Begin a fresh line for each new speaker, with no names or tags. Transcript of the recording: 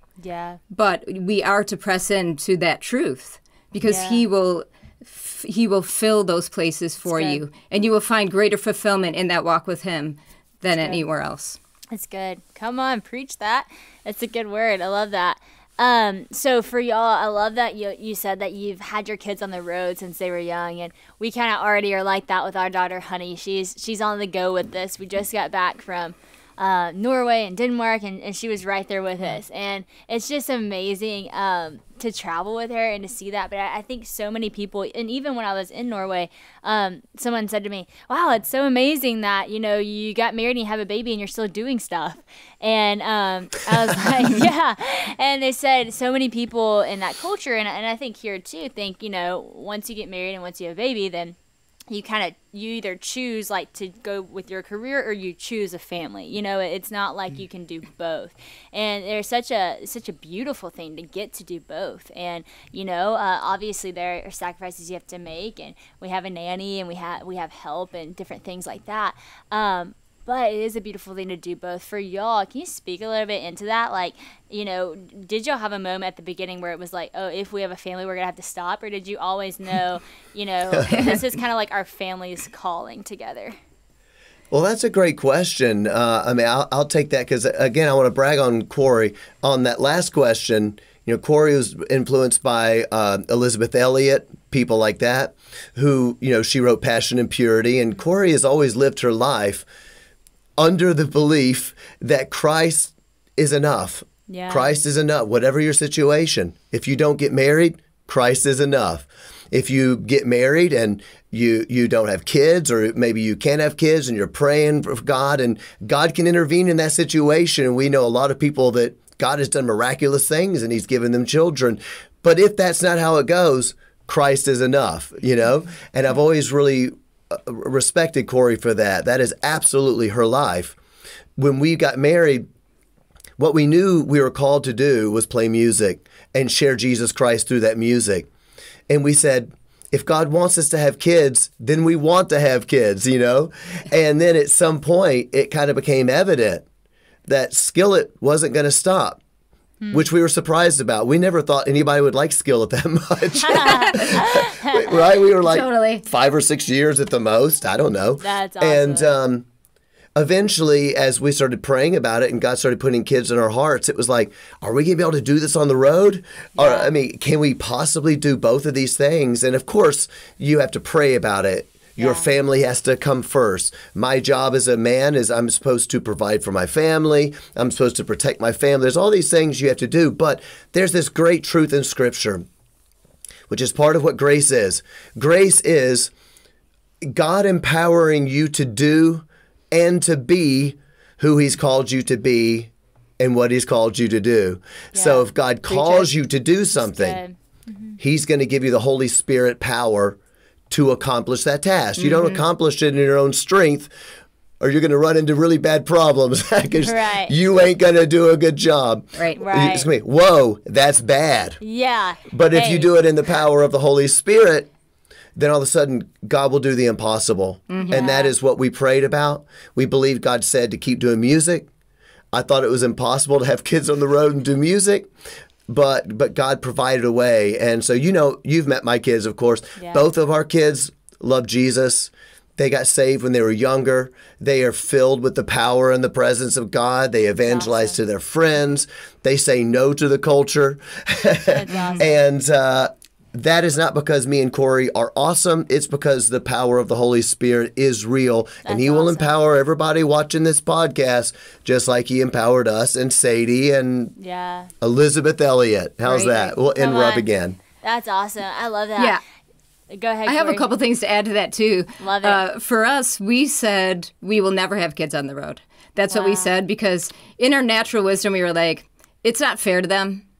Yeah.
But we are to press into that truth because
Yeah.
He will. f- He will fill those places for you, and you will find greater fulfillment in that walk with Him than anywhere else.
That's good. Come on, preach that. That's a good word. I love that. Um, so for y'all, I love that you you said that you've had your kids on the road since they were young, and we kind of already are like that with our daughter Honey. She's she's on the go with this. We just got back from uh, Norway and Denmark, and, and she was right there with us, and it's just amazing um, to travel with her and to see that. But I, I think so many people, and even when I was in Norway, um, someone said to me, "Wow, it's so amazing that you know you got married and you have a baby and you're still doing stuff." And um, I was like, "Yeah," and they said so many people in that culture, and, and I think here too, think you know once you get married and once you have a baby, then you kind of you either choose like to go with your career or you choose a family you know it's not like you can do both. And there's such a such a beautiful thing to get to do both. And you know uh, obviously there are sacrifices you have to make and we have a nanny and we have we have help and different things like that. Um, but it is a beautiful thing to do both for y'all can you speak a little bit into that like you know did y'all have a moment at the beginning where it was like oh if we have a family we're gonna have to stop or did you always know you know this is kind of like our family's calling together
Well, that's a great question. Uh, I mean, I'll, I'll take that because, again, I want to brag on Korey. On that last question, you know, Korey was influenced by uh, Elisabeth Elliot, people like that, who, you know, she wrote Passion and Purity. And Korey has always lived her life under the belief that Christ is enough.
Yeah.
Christ is enough, whatever your situation. If you don't get married, Christ is enough. If you get married and you you don't have kids, or maybe you can't have kids, and you're praying for God, and God can intervene in that situation. And we know a lot of people that God has done miraculous things, and He's given them children. But if that's not how it goes, Christ is enough, you know. And I've always really respected Korey for that. That is absolutely her life. When we got married, what we knew we were called to do was play music and share Jesus Christ through that music. And we said, if God wants us to have kids, then we want to have kids, you know? And then at some point, it kind of became evident that Skillet wasn't going to stop. Which we were surprised about. We never thought anybody would like skillet that much. right? We were like
Totally.
five or six years at the most. I don't know.
That's
And um, eventually, as we started praying about it and God started putting kids in our hearts, it was like, are we going to be able to do this on the road? Or, I mean, can we possibly do both of these things? And of course, you have to pray about it. Your
Yeah.
family has to come first. My job as a man is I'm supposed to provide for my family. I'm supposed to protect my family. There's all these things you have to do. But there's this great truth in Scripture, which is part of what grace is. Grace is God empowering you to do and to be who He's called you to be and what He's called you to do. So if God calls you to do something,
Good. Mm-hmm.
He's going to give you the Holy Spirit power to accomplish that task. You don't mm-hmm. accomplish it in your own strength. Or you're going to run into really bad problems because
Right.
you ain't going to do a good job.
Right.
Right.
It's gonna Whoa, that's bad.
Yeah.
But if you do it in the power of the Holy Spirit, then all of a sudden God will do the impossible. Mm-hmm. And that is what we prayed about. We believe God said to keep doing music. I thought it was impossible to have kids on the road and do music. But but God provided a way. And so you know, you've met my kids, of course.
Yeah.
Both of our kids love Jesus. They got saved when they were younger. They are filled with the power and the presence of God. They evangelize to their friends. They say no to the culture.
awesome.
and uh, that is not because me and Korey are awesome. It's because the power of the Holy Spirit is real. and He will
awesome.
empower everybody watching this podcast, just like He empowered us and Sadie and
Yeah.
Elisabeth Elliot. How's
Right.
that? We'll
Come
interrupt
on.
again.
That's awesome. I love that.
Yeah.
Go ahead.
I have a couple things to add to that too.
Love it.
Uh, for us, we said we will never have kids on the road. That's what we said because in our natural wisdom, we were like, it's not fair to them.